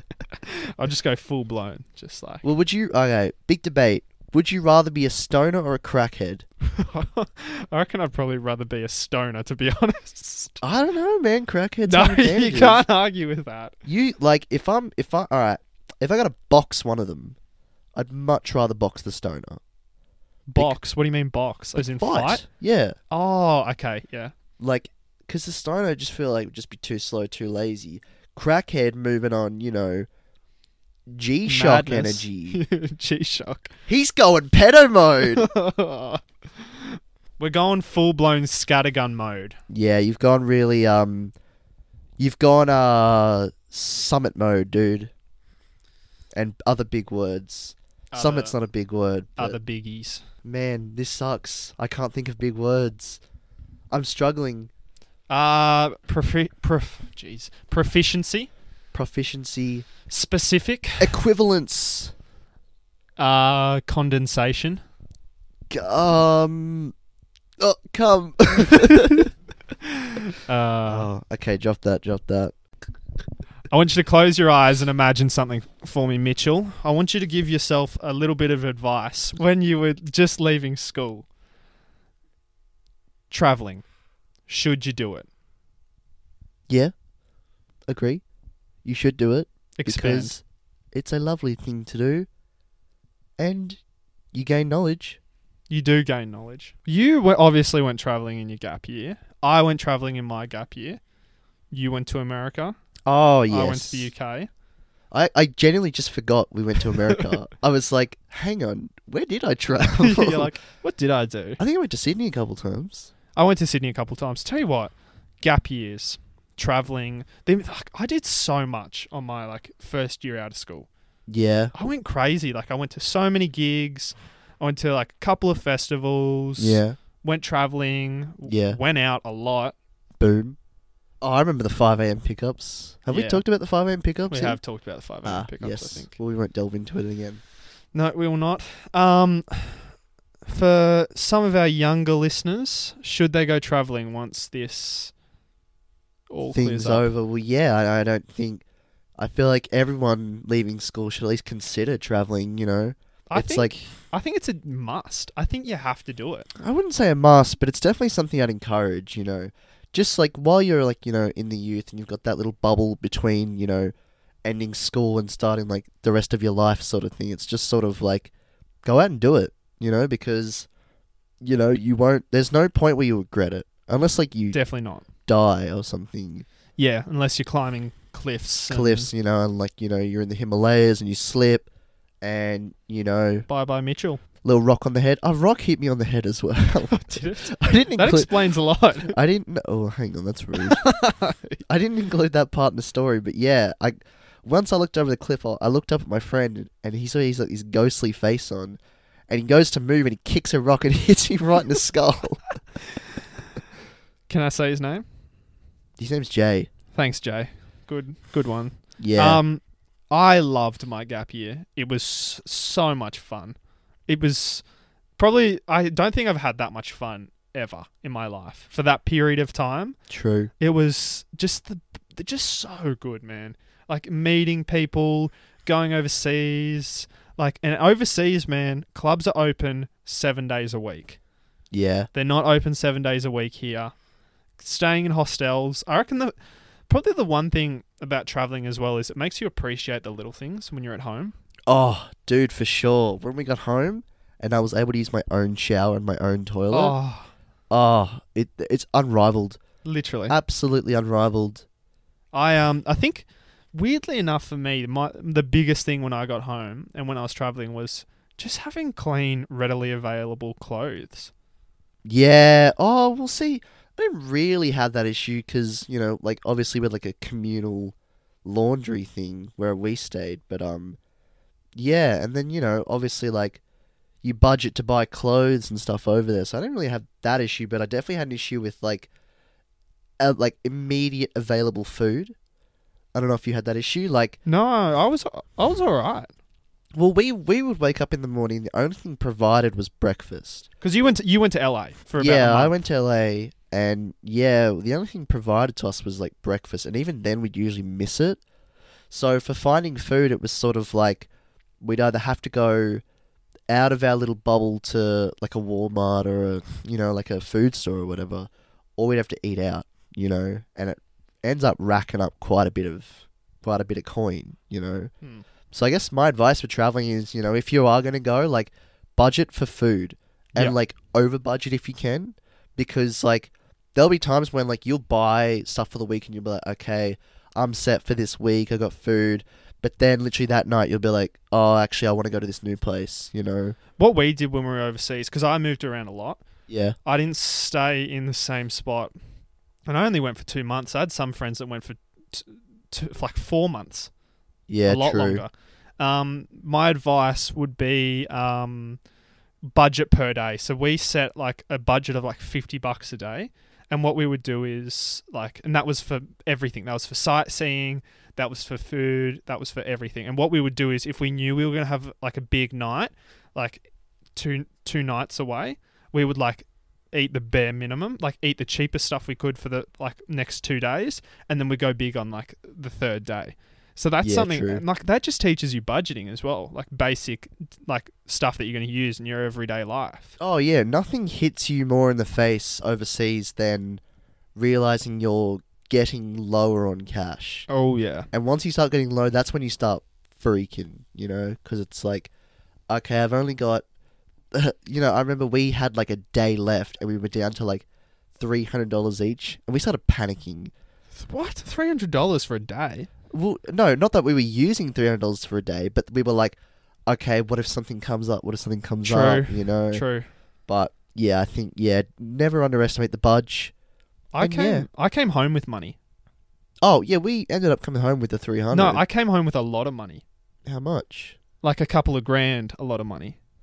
I'll just go full blown, just like. Well, would you? Okay, big debate. Would you rather be a stoner or a crackhead? I reckon I'd probably rather be a stoner, to be honest. I don't know, man. Crackheads. no, have you advantages. can't argue with that. You like if I'm if I all right if I got to box one of them, I'd much rather box the stoner. Box? What do you mean box? As in fight? Yeah, Oh, okay, yeah. like because the stoner I just feel like would just be too slow, too lazy. Crackhead moving on, you know, G Shock Madness. energy. G shock. He's going pedo mode. We're going full blown scattergun mode. yeah, you've gone really um, you've gone uh summit mode, dude. And other big words. Summit's not a big word. but- Other biggies. Man, this sucks. I can't think of big words. I'm struggling. Uh, profi- prof- jeez. Proficiency. Proficiency, Specific. equivalence. Uh, condensation. G- Um, oh, come. Uh, oh, okay, drop that. Drop that. I want you to close your eyes and imagine something for me, Mitchell. I want you to give yourself a little bit of advice when you were just leaving school. Traveling. Should you do it? Yeah, agree. You should do it Expand. because it's a lovely thing to do, and you gain knowledge. You do gain knowledge. You were obviously went traveling in your gap year. I went traveling in my gap year. You went to America. Oh yes. I went to the UK. I, I genuinely just forgot we went to America. I was like, hang on, where did I travel? You're like, what did I do? I think I went to Sydney a couple times. I went to Sydney a couple times. Tell you what, gap years, traveling. They, like, I did so much on my like first year out of school. Yeah. I went crazy. Like I went to so many gigs. I went to like a couple of festivals. Yeah. Went traveling. w- Yeah. Went out a lot. Boom. Oh, I remember the 5 a.m. pickups. Have we Yeah. talked about the 5 a.m. pickups? We yet? have talked about the five Ah, pickups. yes. I think. Well, we won't delve into it again. No, we will not. Um, for some of our younger listeners, should they go traveling once this all Things clears up? over. Well, yeah, I, I don't think. I feel like everyone leaving school should at least consider traveling, you know? I it's think, like- I think it's a must. I think you have to do it. I wouldn't say a must, but it's definitely something I'd encourage, you know? Just like while you're like, you know, in the youth and you've got that little bubble between, you know, ending school and starting like the rest of your life sort of thing. It's just sort of like go out and do it, you know, because you know, you won't there's no point where you regret it. Unless like you Definitely not. die or something. Yeah, unless you're climbing cliffs. and- Cliffs, you know, and like, you know, you're in the Himalayas and you slip and, you know, Bye bye, Mitchell. little rock on the head. A rock hit me on the head as well. Did it? I didn't That include explains a lot. I didn't. kn- Oh, hang on, that's rude. I didn't include that part in the story, but yeah, I once I looked over the cliff, I I looked up at my friend, and he saw he's like his ghostly face on, and he goes to move, and he kicks a rock and hits him right in the skull. Can I say his name? His name's Jay. Thanks, Jay. Good, good one. Yeah, Um, I loved my gap year. It was s- so much fun. It was probably I don't think I've had that much fun ever in my life for that period of time. True. It was just the the- just so good, man. Like meeting people, going overseas, like and overseas, man, clubs are open 7 days a week. Yeah. They're not open 7 days a week here. Staying in hostels. I reckon the probably the one thing about traveling as well is it makes you appreciate the little things when you're at home. Oh, dude, for sure. When we got home and I was able to use my own shower and my own toilet, Oh, oh, it it's unrivaled. literally. Absolutely unrivaled. I um I think weirdly enough for me my the biggest thing when I got home and when I was traveling was just having clean readily available clothes. Yeah. Oh, we'll see. I don't really have that issue because you know, like obviously with like a communal laundry thing where we stayed, but um, yeah, and then you know, obviously like you budget to buy clothes and stuff over there, so I didn't really have that issue, but I definitely had an issue with like, uh, like immediate available food. I don't know if you had that issue, like. No, I was I was all right. Well, we we would wake up in the morning. The only thing provided was breakfast. Cuz you went to, you went to LA for about yeah, a I month. went to LA, and yeah, the only thing provided to us was like breakfast, and even then we'd usually miss it. So for finding food, it was sort of like we'd either have to go out of our little bubble to like a Walmart or a you know like a food store or whatever, or we'd have to eat out, you know, and it ends up racking up quite a bit of quite a bit of coin, you know. Hmm. So I guess my advice for traveling is, you know, if you are going to go, like, budget for food and Yeah. like over budget if you can, because like there'll be times when like you'll buy stuff for the week and you'll be like, okay, I'm set for this week. I got food, but then literally that night you'll be like, oh, actually, I want to go to this new place. You know? What we did when we were overseas cuz I moved around a lot. Yeah. I didn't stay in the same spot. And I only went for 2 months. I had some friends that went for t- t- like 4 months. Yeah. a lot true. longer. Um, my advice would be um, budget per day. So we set like a budget of like fifty bucks a day, and what we would do is like, and that was for everything. That was for sightseeing. That was for food. That was for everything. And what we would do is, if we knew we were gonna have like a big night, like two two nights away, we would like eat the bare minimum, like eat the cheapest stuff we could for the like next two days, and then we go big on like the third day. So that's Yeah, something true. and, like that just teaches you budgeting as well, like basic like stuff that you're going to use in your everyday life. Oh yeah, nothing hits you more in the face overseas than realizing you're getting lower on cash. Oh yeah, And once you start getting low, that's when you start freaking, you know, because it's like, okay, I've only got, you know, I remember we had like a day left and we were down to like three hundred dollars each, and we started panicking. what three hundred dollars for a day? Well, no, not that we were using three hundred dollars for a day, but we were like, okay, what if something comes up? What if something comes True. up? You know, True. but yeah, I think yeah, never underestimate the budge. I And came yeah. I came home with money. Oh yeah, we ended up coming home with the three hundred. No, I came home with a lot of money, how much? like a couple of grand, a lot of money.